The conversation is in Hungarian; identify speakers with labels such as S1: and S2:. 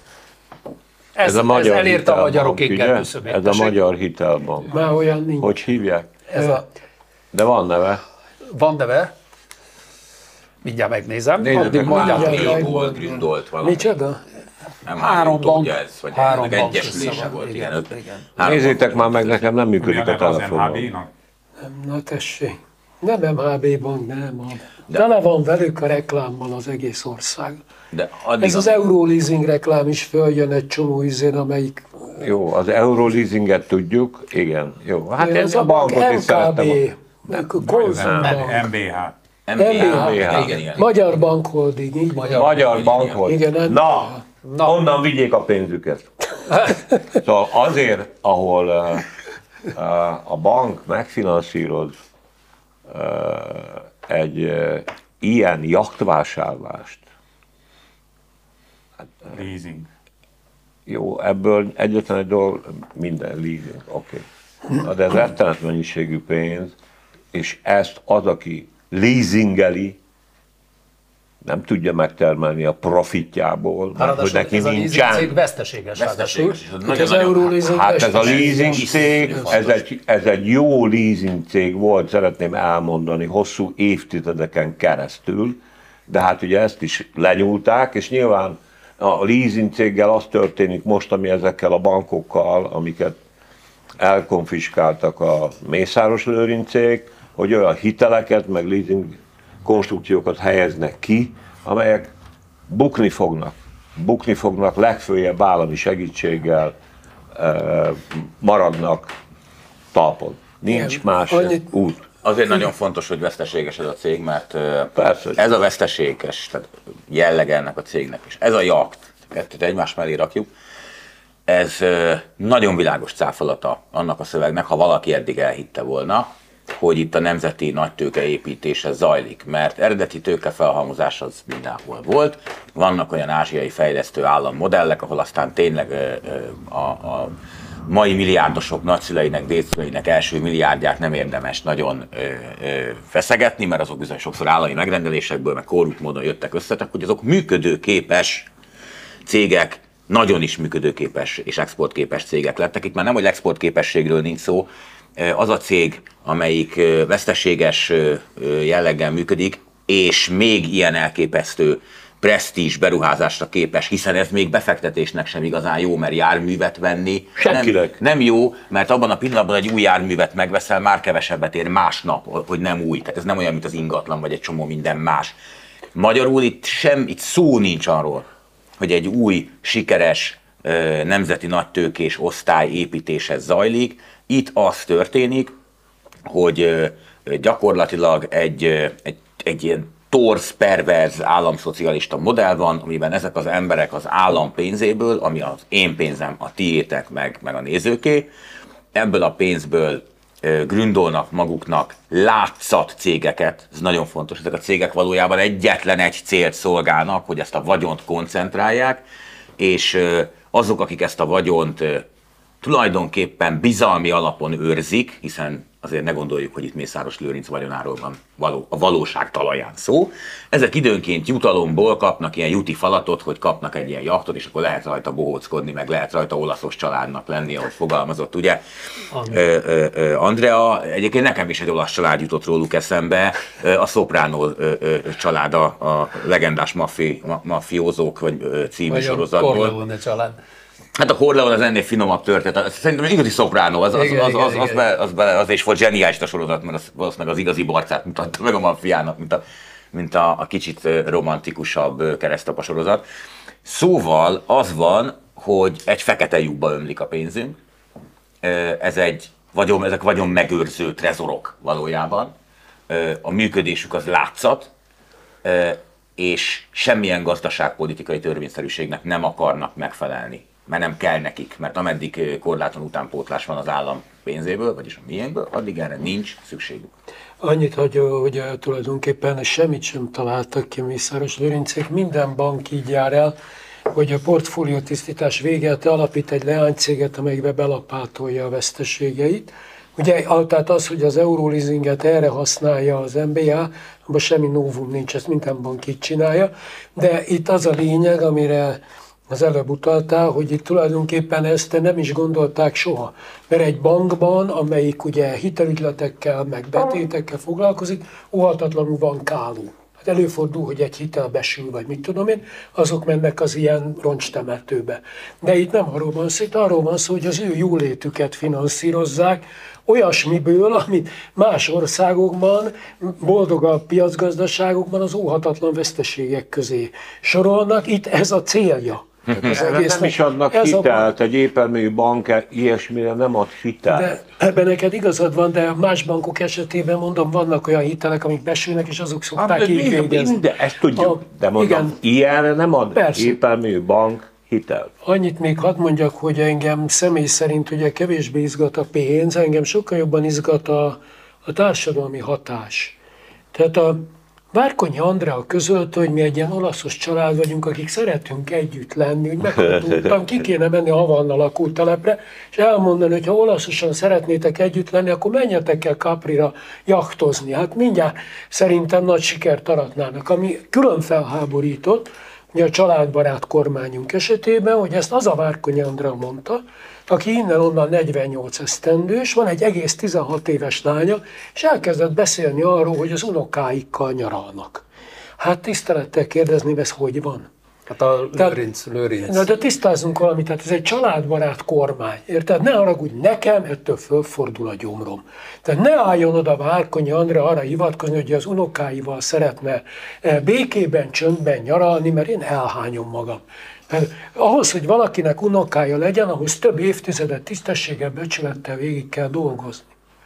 S1: ez, ez, a magyar ez elérte a magyarok égen
S2: Ez a magyar hitelbank.
S3: Már olyan nincs.
S2: Hogy hívják? Ez a... De van neve.
S1: Van neve. Mindjárt megnézem.
S4: Nézzük meg, mondjál, hol gründolt valami.
S3: Micsoda?
S4: Nem
S1: három bank.
S4: Ez, vagy
S1: három bank
S4: egyesülése volt. Igen, igen.
S2: igen. Nézzétek már meg, nekem nem működik a telefonom.
S3: Na tessék. Nem MHB bank, nem. De Tele van velük a reklámmal az egész ország. De Ez az Euroleasing reklám is följön egy csomó izén, amelyik...
S2: Jó, az Euroleasinget tudjuk, igen. Jó, hát
S3: ez, ez a bankot is szerettem.
S5: MBH.
S3: MBH. Igen, igen. Magyar Bankholding, így
S2: Magyar, Magyar Bankholding. Igen, Na, Na, onnan vigyék a pénzüket. szóval azért, ahol uh, uh, a bank megfinanszíroz uh, egy uh, ilyen jachtvásárlást.
S5: Hát, uh, leasing.
S2: Jó, ebből egyetlen egy dolog, minden leasing, oké. Okay. De ez rettenet mennyiségű pénz, és ezt az, aki leasingeli, nem tudja megtermelni a profitjából,
S1: mert hogy neki ez nincsen. Ez a cég veszteséges.
S4: Veszteséges.
S3: Ez nagyon,
S2: hát ez a leasing cég, ez egy, ez egy jó leasing cég volt, szeretném elmondani, hosszú évtizedeken keresztül, de hát ugye ezt is lenyúlták, és nyilván a leasing céggel az történik most, ami ezekkel a bankokkal, amiket elkonfiskáltak a Mészáros Lőrincék, hogy olyan hiteleket, meg leasing konstrukciókat helyeznek ki, amelyek bukni fognak. Bukni fognak, legfőjebb állami segítséggel maradnak talpon. Nincs Igen, más annyit... út.
S4: Azért nagyon fontos, hogy veszteséges ez a cég, mert Persze, ez a veszteséges tehát jellege ennek a cégnek is. Ez a jakt, kettőt egymás mellé rakjuk, ez nagyon világos cáfolata annak a szövegnek, ha valaki eddig elhitte volna, hogy itt a nemzeti nagytőke építése zajlik, mert eredeti tőkefelhalmozás az mindenhol volt. Vannak olyan ázsiai fejlesztő állammodellek, ahol aztán tényleg a, a mai milliárdosok nagyszüleinek, dédszüleinek első milliárdját nem érdemes nagyon ö, ö, feszegetni, mert azok bizony sokszor állami megrendelésekből, meg korrupt módon jöttek össze, hogy azok működőképes cégek, nagyon is működőképes és exportképes cégek lettek. Itt már nem, hogy exportképességről nincs szó, az a cég, amelyik veszteséges jelleggel működik, és még ilyen elképesztő presztízs beruházásra képes, hiszen ez még befektetésnek sem igazán jó, mert járművet venni. Nem, nem jó, mert abban a pillanatban egy új járművet megveszel, már kevesebbet ér másnap, hogy nem új. Tehát ez nem olyan, mint az ingatlan, vagy egy csomó minden más. Magyarul itt sem, itt szó nincs arról, hogy egy új, sikeres, nemzeti nagytőkés osztály építése zajlik. Itt az történik, hogy gyakorlatilag egy, egy, egy ilyen torz, perverz államszocialista modell van, amiben ezek az emberek az állam pénzéből, ami az én pénzem, a tiétek, meg, meg a nézőké, ebből a pénzből gründolnak maguknak látszat cégeket, ez nagyon fontos, ezek a cégek valójában egyetlen egy célt szolgálnak, hogy ezt a vagyont koncentrálják, és azok, akik ezt a vagyont tulajdonképpen bizalmi alapon őrzik, hiszen azért ne gondoljuk, hogy itt Mészáros Lőrinc vagyonáról van való, a valóság talaján szó. Ezek időnként jutalomból kapnak ilyen juti falatot, hogy kapnak egy ilyen jachtot, és akkor lehet rajta bohóckodni, meg lehet rajta olaszos családnak lenni, ahogy fogalmazott, ugye? Ö, ö, ö, Andrea, egyébként nekem is egy olasz család jutott róluk eszembe, a Soprano ö, ö, család a, a legendás mafi, ma, mafiózók, vagy című vagy sorozatból.
S1: A család.
S4: Hát a Corleone az ennél finomabb történet. Szerintem igazi szopránó, az, az, az, az, az, be, az, be, az is volt zseniális a sorozat, mert az, valószínűleg az igazi barcát mutatta meg a maffiának, mint a, mint a, a kicsit romantikusabb keresztapa sorozat. Szóval az van, hogy egy fekete lyukba ömlik a pénzünk. Ez egy vagyon, ezek vagyon megőrző trezorok valójában. A működésük az látszat, és semmilyen gazdaságpolitikai törvényszerűségnek nem akarnak megfelelni mert nem kell nekik, mert ameddig korláton utánpótlás van az állam pénzéből, vagyis a miénkből, addig erre nincs szükségük.
S3: Annyit, hogy, hogy tulajdonképpen semmit sem találtak ki Mészáros Lőrincék, minden bank így jár el, hogy a portfólió tisztítás véget alapít egy leánycéget, amelyikbe belapátolja a veszteségeit. Ugye, tehát az, hogy az euroleasinget erre használja az MBA, abban semmi novum nincs, ezt minden bank így csinálja, de itt az a lényeg, amire az előbb utaltál, hogy itt tulajdonképpen ezt nem is gondolták soha. Mert egy bankban, amelyik ugye hitelügyletekkel, meg betétekkel foglalkozik, óhatatlanul van káló. Hát előfordul, hogy egy hitel besül, vagy mit tudom én, azok mennek az ilyen roncstemetőbe. De itt nem arról van szó, itt arról van szó, hogy az ő jólétüket finanszírozzák, olyasmiből, amit más országokban, boldogabb piacgazdaságokban az óhatatlan veszteségek közé sorolnak. Itt ez a célja.
S2: Ez egész nem is adnak ez hitelt, a... egy épelmű bank ilyesmire nem ad hitelt.
S3: De ebben neked igazad van, de más bankok esetében mondom, vannak olyan hitelek, amik besülnek, és azok szokták hát, így végezni.
S2: De ezt tudjuk, a, de mondom, igen, ilyenre nem ad Persze. épelmű bank hitel.
S3: Annyit még hadd mondjak, hogy engem személy szerint ugye kevésbé izgat a pénz, engem sokkal jobban izgat a, a társadalmi hatás. Tehát a, Várkonyi Andrea közölte, hogy mi egy ilyen olaszos család vagyunk, akik szeretünk együtt lenni, hogy meghatottam, ki kéne menni a Havanna lakótelepre, és elmondani, hogy ha olaszosan szeretnétek együtt lenni, akkor menjetek el Caprira jachtozni. Hát mindjárt szerintem nagy sikert aratnának, ami külön felháborított, a családbarát kormányunk esetében, hogy ezt az a Várkonyi Andrea mondta, aki innen-onnan 48 esztendős, van egy egész 16 éves lánya, és elkezdett beszélni arról, hogy az unokáikkal nyaralnak. Hát tisztelettel kérdezni, ez hogy van?
S1: Hát a Lőrinc, Lőrinc.
S3: Na, de tisztázunk valamit, tehát ez egy családbarát kormány, érted? Ne haragudj, nekem ettől fölfordul a gyomrom. Tehát ne álljon oda Várkonyi Andrea arra hivatkozni, hogy az unokáival szeretne eh, békében, csöndben nyaralni, mert én elhányom magam. Mert ahhoz, hogy valakinek unokája legyen, ahhoz több évtizedet tisztességgel, becsülettel végig kell dolgozni.